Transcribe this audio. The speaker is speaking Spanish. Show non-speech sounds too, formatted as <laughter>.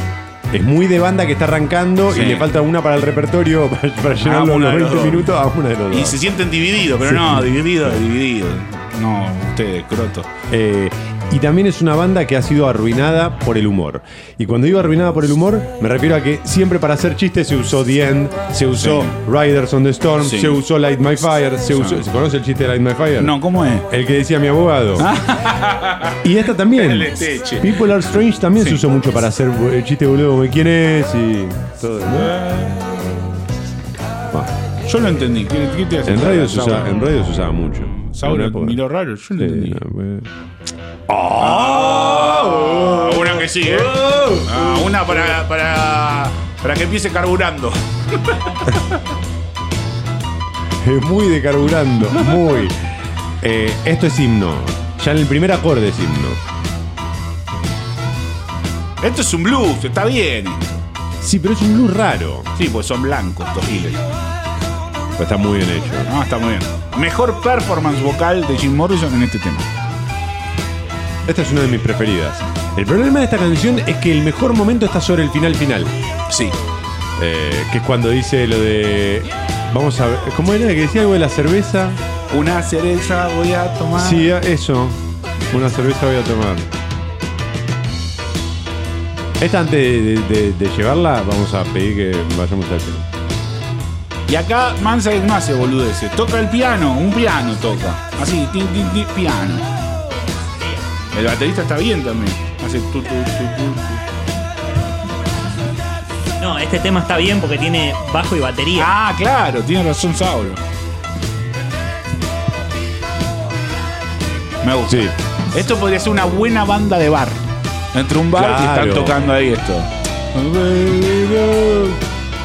Es muy de banda que está arrancando Sí. y le falta una para el repertorio <laughs> para, para llenar Hagamos los una de 20 los dos. minutos a una de los <laughs> Y dos. se sienten divididos, pero no, divididos, divididos. No, ustedes, croto. Eh, y también es una banda que ha sido arruinada por el humor. Y cuando digo arruinada por el humor, me refiero a que siempre para hacer chistes se usó The End, se usó Sí. Riders on the Storm, Sí. se usó Light My Fire, se usó. ¿Se conoce el chiste de Light My Fire? No, ¿cómo es? El que decía mi <laughs> abogado. y esta también. El esteche. People Are Strange también Sí. se usó mucho para hacer bu- el chiste boludo como quién es y todo. ¿no? Ah, Yo lo entendí. ¿Qué, qué te hace? En radio, se Sauro. usaba, en radio se usaba mucho. Sauro En una época. miró raro, yo lo Sí, entendí. no, pues. Ah, una que sigue. Oh. Ah, una para, para, para que empiece carburando. Es muy de carburando, muy. Eh, esto es himno. Ya en el primer acorde es himno. Esto es un blues, está bien. Sí, pero es un blues raro. Sí, pues son blancos estos giles. Pero está muy bien hecho. No, está muy bien. Mejor performance vocal de Jim Morrison en este tema. Esta es una de mis preferidas. El problema de esta canción es que el mejor momento está sobre el final final. Sí. Eh, que es cuando dice lo de. Vamos a ver. ¿Cómo era? Que decía algo de la cerveza. Una cereza voy a tomar. Sí, ah, eso. Una cerveza voy a tomar. Esta antes de, de- de- de llevarla, vamos a pedir que vayamos al final. Y acá Mansa no hace boludeces. Toca el piano, un piano toca. Así, tin, tin, tin, piano. El baterista está bien también. Hace tu, tu, tu, tu. No, este tema está bien porque tiene bajo y batería. Ah, claro, tiene razón Sauro. Me gusta. Sí. Esto podría ser una buena banda de bar. Entre un bar y Claro. están tocando ahí esto.